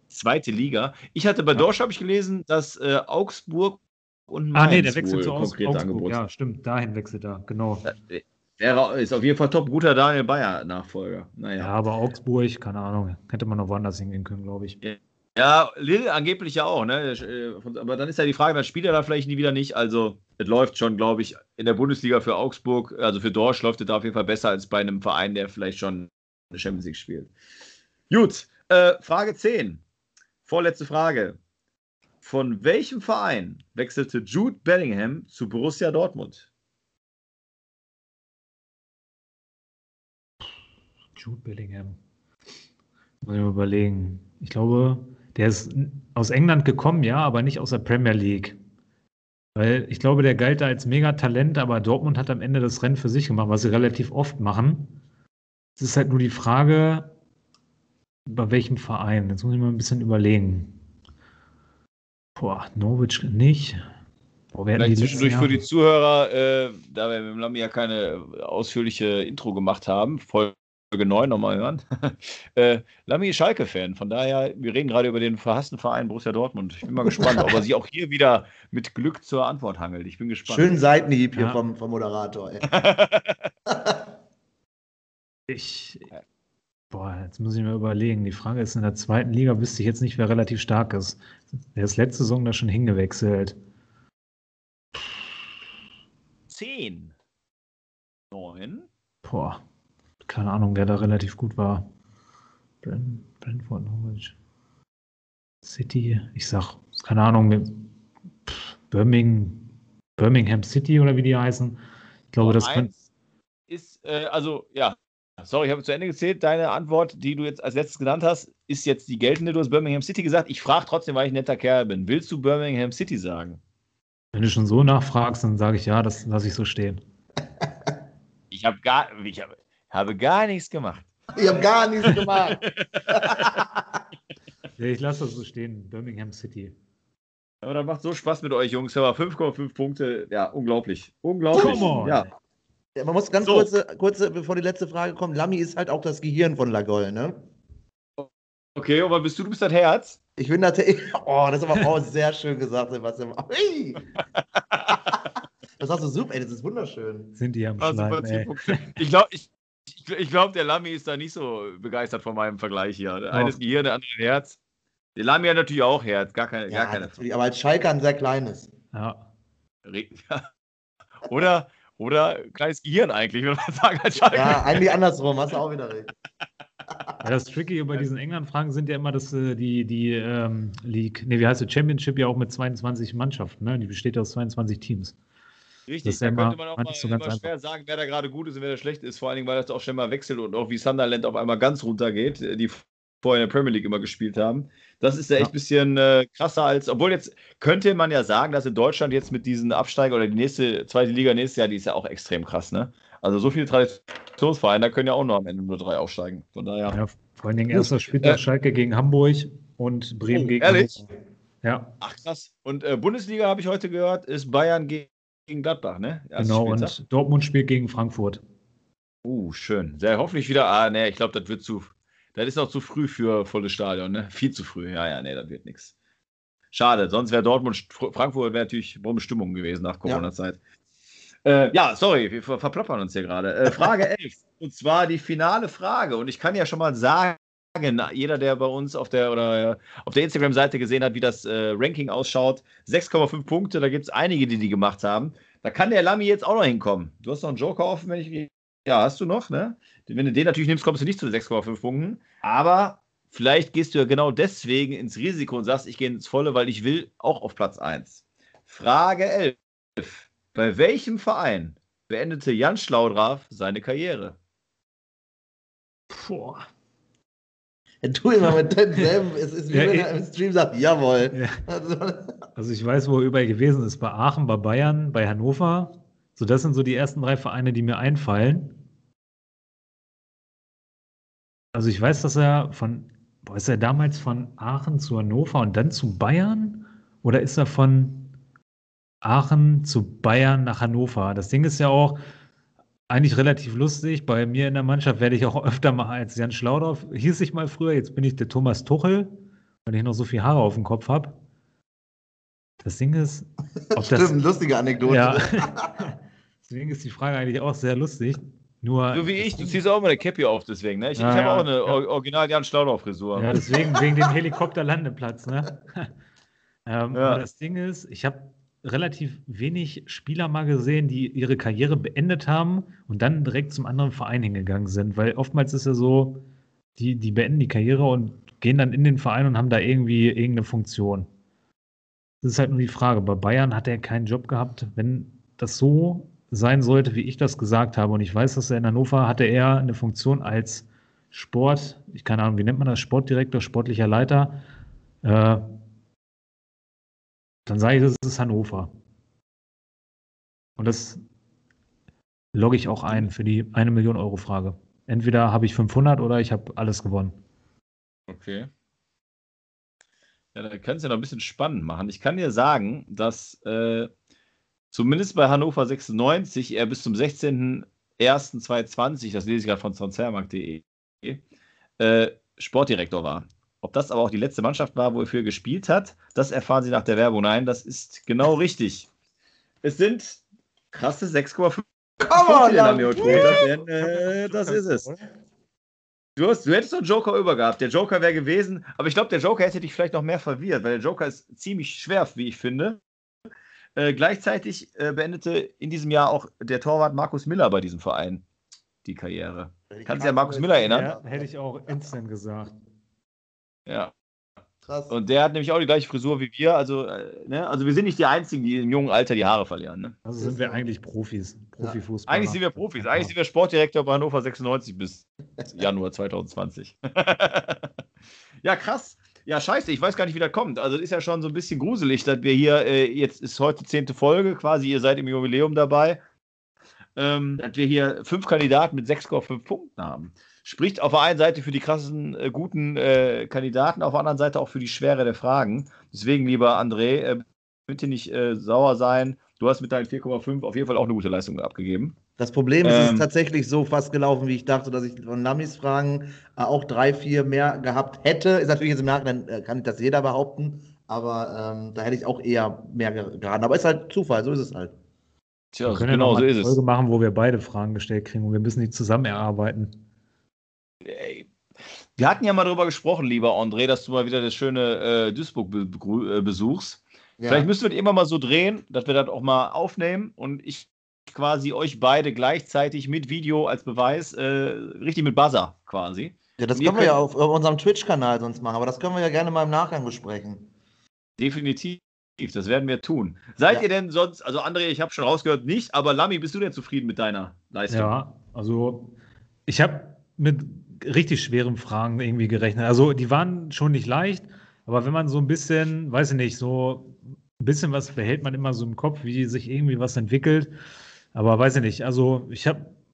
zweite Liga. Ich hatte bei Ja. Dorsch habe ich gelesen, dass äh, Augsburg und Ah, Mainz nee, der wechselt zu Augsburg. Angebote. Ja, stimmt, dahin wechselt er, genau. Wäre, ist auf jeden Fall top. Guter Daniel Bayer Nachfolger. Naja. Ja, aber Augsburg, keine Ahnung, hätte man noch woanders hingehen können, glaube ich. Ja, Lille angeblich ja auch, ne? Äh, Aber dann ist ja die Frage, dann spielt er da vielleicht nie wieder nicht. Also, es läuft schon, glaube ich, in der Bundesliga für Augsburg, also für Dorsch läuft es da auf jeden Fall besser als bei einem Verein, der vielleicht schon eine Champions League spielt. Gut, Äh, Frage 10. Vorletzte Frage. Von welchem Verein wechselte Jude Bellingham zu Borussia Dortmund? Jude Bellingham. Muss ich mal überlegen. Ich glaube, der ist aus England gekommen, ja, aber nicht aus der Premier League. Weil ich glaube, der galt da als Megatalent, aber Dortmund hat am Ende das Rennen für sich gemacht, was sie relativ oft machen. Es ist halt nur die Frage, bei welchem Verein. Jetzt muss ich mal ein bisschen überlegen. Boah, Norwich nicht. Boah, Vielleicht die zwischendurch letzten für die Zuhörer, äh, da wir mit dem Lamy ja keine ausführliche Intro gemacht haben, Folge 9 nochmal hören. äh, Lamy ist Schalke-Fan, von daher, wir reden gerade über den verhassten Verein Borussia Dortmund. Ich bin mal gespannt, ob er sich auch hier wieder mit Glück zur Antwort hangelt. Ich bin gespannt. Schönen Seitenhieb hier Ja. vom, vom Moderator. Ey. Ich. Boah, jetzt muss ich mir überlegen. Die Frage ist, in der zweiten Liga wüsste ich jetzt nicht, wer relativ stark ist. Der ist letzte Saison da schon hingewechselt. 10. 9. Boah, keine Ahnung, wer da relativ gut war. Bren, Brentford, Norwich. City, ich sag, keine Ahnung, Birmingham, Birmingham City oder wie die heißen. Ich glaube, das könnte. Ist, äh, also, ja. Sorry, ich habe zu Ende gezählt. Deine Antwort, die du jetzt als letztes genannt hast, ist jetzt die geltende. Du hast Birmingham City gesagt. Ich frage trotzdem, weil ich ein netter Kerl bin. Willst du Birmingham City sagen? Wenn du schon so nachfragst, dann sage ich ja, das lasse ich so stehen. Ich habe gar, ich habe, habe gar nichts gemacht. Ich habe gar nichts gemacht. Ich lasse das so stehen. Birmingham City. Aber das macht so Spaß mit euch, Jungs. Aber 5,5 Punkte, ja, unglaublich. Unglaublich. Ja. Ja, man muss ganz So. kurze, kurze, bevor die letzte Frage kommt, Lamy ist halt auch das Gehirn von Lagoll, ne? Okay, aber bist du, du bist das Herz? Ich bin natürlich. Oh, das ist aber auch sehr schön gesagt, Sebastian. Das hast du super, ey, das ist wunderschön. Sind die am Ah, super, Schneiden, 10 ey. Punkte. Ich glaube, ich, ich, ich glaub, der Lamy ist da nicht so begeistert von meinem Vergleich hier. Der eine ist Gehirn, der andere Herz. Der Lamy hat natürlich auch Herz, gar keine, gar Ja, keine natürlich, aber als Schalke ein sehr kleines. Ja. Ja. Oder, oder kleines Gehirn eigentlich, wenn man sagen als Schalke. Ja, eigentlich andersrum, hast du auch wieder recht. Ja, das Tricky bei diesen England-Fragen sind ja immer, dass äh, die, die ähm, League, nee, wie heißt die Championship ja auch mit 22 Mannschaften, ne? Die besteht aus 22 Teams. Richtig, Das da ja könnte man auch mal so ganz immer schwer sagen, wer da gerade gut ist und wer da schlecht ist. Vor allen Dingen, weil das auch schnell mal wechselt und auch wie Sunderland auf einmal ganz runter geht, die vorher in der Premier League immer gespielt haben. Das ist ja echt ein bisschen äh, krasser als, obwohl jetzt könnte man ja sagen, dass in Deutschland jetzt mit diesen Absteiger oder die nächste zweite Liga nächstes Jahr, die ist ja auch extrem krass, ne? Also so viele Traditionsvereine, da können ja auch nur am Ende nur drei aufsteigen. Von daher. Ja, vor allen Dingen erster Spieltag Äh, Schalke gegen Hamburg und Bremen Oh, gegen ehrlich? Hannover. Ja, Ach krass. Und äh, Bundesliga habe ich heute gehört, ist Bayern ge- gegen Gladbach, ne? Erstes genau. Spieltag. Und Dortmund spielt gegen Frankfurt. Uh, schön. Sehr hoffentlich wieder. Ah, nee, ich glaube, das wird zu. Das ist noch zu früh für volles Stadion, ne? Viel zu früh. Ja, ja, nee, das wird nichts. Schade, sonst wäre Dortmund, Fr- Frankfurt wäre natürlich Bombenstimmung gewesen nach Corona-Zeit. Äh, ja, sorry, wir ver verplappern uns hier gerade. Äh, Frage 11. Und zwar die finale Frage. Und ich kann ja schon mal sagen, jeder, der bei uns auf der, oder, äh, auf der Instagram-Seite gesehen hat, wie das äh, Ranking ausschaut, 6,5 Punkte, da gibt es einige, die die gemacht haben. Da kann der Lamy jetzt auch noch hinkommen. Du hast noch einen Joker offen, wenn ich. Ja, hast du noch, ne? Wenn du den natürlich nimmst, kommst du nicht zu den 6,5 Punkten. Aber vielleicht gehst du ja genau deswegen ins Risiko und sagst, ich gehe ins Volle, weil ich will auch auf Platz 1. Frage 11. Bei welchem Verein beendete Jan Schlaudraff seine Karriere? Boah. Du immer mit demselben, es ist wie Ja, wenn er im Stream sagt, jawohl. Ja. Also, Also ich weiß, wo er überall gewesen ist. Bei Aachen, bei Bayern, bei Hannover. So, das sind so die ersten drei Vereine, die mir einfallen. Also ich weiß, dass er von, boah, ist er damals von Aachen zu Hannover und dann zu Bayern? Oder ist er von Aachen zu Bayern nach Hannover? Das Ding ist ja auch eigentlich relativ lustig. Bei mir in der Mannschaft werde ich auch öfter mal als Jan Schlaudorf, hieß ich mal früher, jetzt bin ich der Thomas Tuchel, weil ich noch so viel Haare auf dem Kopf habe. Das Ding ist, ob das, Stimmt, lustige Anekdote. ja. Deswegen ist die Frage eigentlich auch sehr lustig. Nur, So wie ich, du ziehst auch immer eine Cappy auf, deswegen, ne? Ich, Ja, ich habe ja, auch eine ja. Or- Original Jan Schlaudraff-Frisur. ja, deswegen wegen dem Helikopterlandeplatz, ne? ähm, Das Ding ist, ich habe relativ wenig Spieler mal gesehen, die ihre Karriere beendet haben und dann direkt zum anderen Verein hingegangen sind, weil oftmals ist ja so, die, die beenden die Karriere und gehen dann in den Verein und haben da irgendwie irgendeine Funktion. Das ist halt nur die Frage. Bei Bayern hat er keinen Job gehabt. Wenn das so sein sollte, wie ich das gesagt habe, und ich weiß, dass er in Hannover hatte er eine Funktion als Sport, ich keine Ahnung, wie nennt man das, Sportdirektor, sportlicher Leiter, äh, dann sage ich, das ist Hannover. Und das logge ich auch ein für die eine Million Euro Frage. Entweder habe ich 500 oder ich habe alles gewonnen. Okay. Ja, da kannst du ja noch ein bisschen spannend machen. Ich kann dir sagen, dass äh, zumindest bei Hannover 96 er bis zum 16.01.2020, das lese ich gerade von transfermarkt.de, äh, Sportdirektor war. Ob das aber auch die letzte Mannschaft war, wo er für gespielt hat, das erfahren Sie nach der Werbung. Nein, das ist genau richtig. Es sind krasse 6,5 Punkte, heute denn äh, das ist es. Du, hast, du hättest doch einen Joker übergehabt. Der Joker wäre gewesen, aber ich glaube, der Joker hätte dich vielleicht noch mehr verwirrt, weil der Joker ist ziemlich schwer, wie ich finde. Äh, gleichzeitig äh, beendete in diesem Jahr auch der Torwart Markus Miller bei diesem Verein die Karriere. Kannst du dich an Markus Miller erinnern? Ja, hätte ich auch instant gesagt. Ja. Krass. Und der hat nämlich auch die gleiche Frisur wie wir. Also, äh, ne? also wir sind nicht die Einzigen, die im jungen Alter die Haare verlieren. Ne? Also sind wir eigentlich Profis. Profifußballer. Eigentlich sind wir Profis. Eigentlich sind wir Sportdirektor bei Hannover 96 bis Januar 2020. ja, krass. Ja, scheiße, ich weiß gar nicht, wie das kommt. Also, das ist ja schon so ein bisschen gruselig, dass wir hier, äh, jetzt ist heute zehnte Folge quasi, ihr seid im Jubiläum dabei, ähm, dass wir hier fünf Kandidaten mit 6,5 Punkten haben. Spricht auf der einen Seite für die krassen, äh, guten äh, Kandidaten, auf der anderen Seite auch für die Schwere der Fragen. Deswegen, lieber André, äh, bitte nicht äh, sauer sein. Du hast mit deinen 4,5 auf jeden Fall auch eine gute Leistung abgegeben. Das Problem ist, es Ähm. ist tatsächlich so fast gelaufen, wie ich dachte, dass ich von Lamis Fragen äh, auch drei, vier mehr gehabt hätte. Ist natürlich jetzt im Nachhinein, äh, kann das jeder behaupten, aber ähm, da hätte ich auch eher mehr ge- geraten. Aber ist halt Zufall, so ist es halt. Tja, Wir können ja genau noch so mal ist eine es. Folge machen, wo wir beide Fragen gestellt kriegen und wir müssen die zusammen erarbeiten. Wir hatten ja mal darüber gesprochen, lieber André, dass du mal wieder das schöne äh, Duisburg be begrü- äh, besuchst. Ja. Vielleicht müssen wir das immer mal so drehen, dass wir das auch mal aufnehmen und ich quasi euch beide gleichzeitig mit Video als Beweis, äh, richtig mit Buzzer quasi. ja, das können wir ja auf, auf unserem Twitch-Kanal sonst machen, aber das können wir ja gerne mal im Nachgang besprechen. Definitiv. Das werden wir tun. Seid Ja. ihr denn sonst, also André, ich habe schon rausgehört, nicht, aber Lami, bist du denn zufrieden mit deiner Leistung? Ja, also ich habe mit richtig schweren Fragen irgendwie gerechnet. Also die waren schon nicht leicht, aber wenn man so ein bisschen, weiß ich nicht, so ein bisschen was behält man immer so im Kopf, wie sich irgendwie was entwickelt. Aber weiß ich nicht, also ich habe